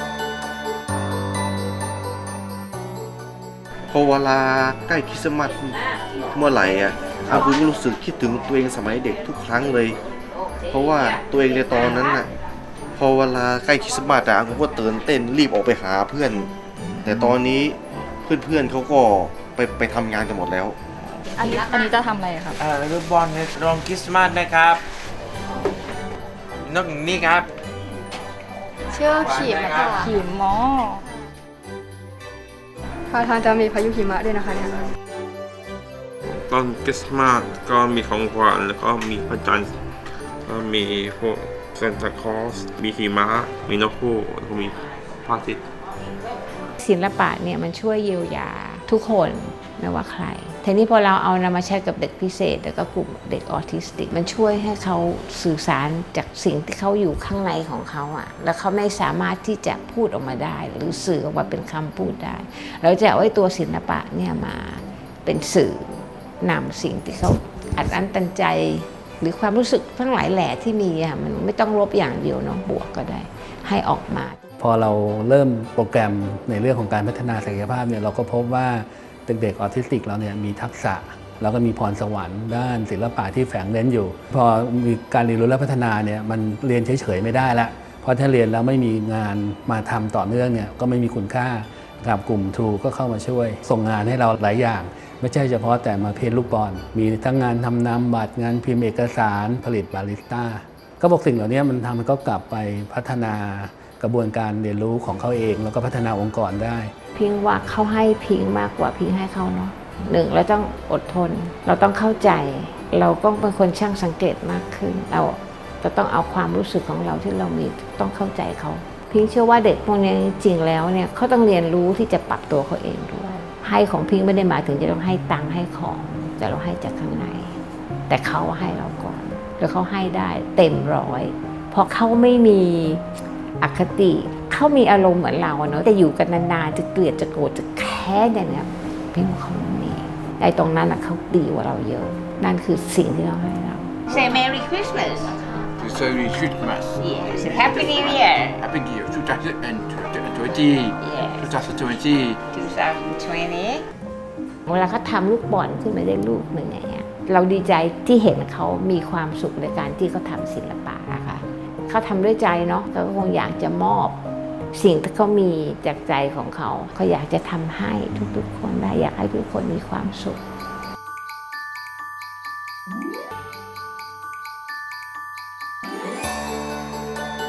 พอเวลาใกล้คริสต์มาสเมื่อไหร่อะอังคุณก็รู้สึกคิดถึงตัวเองสมัยเด็กทุกครั้งเลย เพราะว่าตัวเองในตอนนั้นน่ะพ อเวลาใกล้คริสต์มาสอะอังคุณก็ตื่นเต้นรีบออกไปหาเพื่อน แต่ตอนนี้เพื่อนๆเขาก็ไปไปทำงานกันหมดแล้ว อันนี้อันนี้จะทำอะไรครับเอ่อลูกบอลในโรงคริสต์มาสนะครับนกนี่ครับ เชื่อขีมนะคะขีมมอท่าทางจะมีพายุหิมะด้วยนะคะเนี่ยตอนคริสต์มาสก็มีของขวัญแล้วก็มีพระจันทร์ก็มีพวก ซนตาคอสมีหิมะมีนกฮูกแล้วก็มีพระอาทิตย์ศิลปะเนี่ยมันช่วยเยียวยาทุกคนไม่ว่าใครทีนี้พอเราเอานำมาใช้กับเด็กพิเศษ แล้วก็กลุ่มเด็กออทิสติก มันช่วยให้เขาสื่อสารจากสิ่งที่เขาอยู่ข้างในของเขาอะแล้วเขาไม่สามารถที่จะพูดออกมาได้ หรือสื่อออกมาเป็นคำพูดได้ เราจะเอาไอ้ตัวศิลปะเนี่ยมาเป็นสื่อนำสิ่งที่เขาอัดอั้นตันใจ หรือความรู้สึกทั้งหลายแหล่ที่มีอะมันไม่ต้องลบอย่างเดียวเนาะบวกก็ได้ ให้ออกมา พอเราเริ่มโปรแกรมในเรื่องของการพัฒนาศักยภาพเนี่ยเราก็พบว่าเด็กๆออทิสติกเราเนี่ยมีทักษะแล้วก็มีพรสวรรค์ด้านศิลปะที่แฝงเน้นอยู่ พอมีการเรียนรู้และพัฒนาเนี่ยมันเรียนเฉยๆไม่ได้ละเพราะถ้าเรียนแล้วไม่มีงานมาทำต่อเนื่องเนี่ยก็ไม่มีคุณค่า กับกลุ่มทรูก็เข้ามาช่วย ส่งงานให้เราหลายอย่าง ไม่ใช่เฉพาะแต่มาเพ้นลูกบอลมีทั้งงานทำนามบัตรงานพิมพ์เอกสารผลิตบาริสต้าก็บอกสิ่งเหล่านี้มันทำให้เขากลับไปพัฒนากระบวนการเรียนรู้ของเขาเอง แล้วก็พัฒนาองค์กรได้ พิงว่าเขาให้พิงมากกว่าพิงให้เขาเนาะหนึ่งเราต้องอดทน เราต้องเข้าใจ เราต้องเป็นคนช่างสังเกตมากขึ้น เราจะต้องเอาความรู้สึกของเราที่เรามีต้องเข้าใจเขา พิงเชื่อว่าเด็กพวกนี้จริงๆแล้วเนี่ยเขาต้องเรียนรู้ที่จะปรับตัวเขาเองด้วย ให้ของพิงไม่ได้หมายถึงจะต้องให้ตังค์ให้ของแต่เราให้จากข้างใน แต่เขาให้เราก่อน แล้วเขาให้ได้เต็มร้อย เพราะเขาไม่มีอคติเขามีอารมณ์เหมือนเราอะเนาะแต่อยู่กันนานๆจะเกลียดจะโกรธจะแค้นอย่างเนี้ยพี่ว่าเขาไม่มีไอ้ตรงนั้นอะเขาดีกว่าเราเยอะ นั่นคือสิ่งที่เราให้เรา Say Merry Christmas. To say Christmas Yes. Happy New Year. Happy New Year 2020 Yes. 2020 2020. เวลาเขาทำลูกบอลขึ้นมาได้ลูกหนึ่งอย่างเงี้ยเราดีใจที่เห็นเขามีความสุขในการที่เขาทำศิลปะอะค่ะเขาทำด้วยใจเนาะเขาก็คงอยากจะมอบสิ่งที่เขามีจากใจของเขาเขาอยากจะทำให้ทุกๆคนได้อยากให้ทุกคนมีความสุข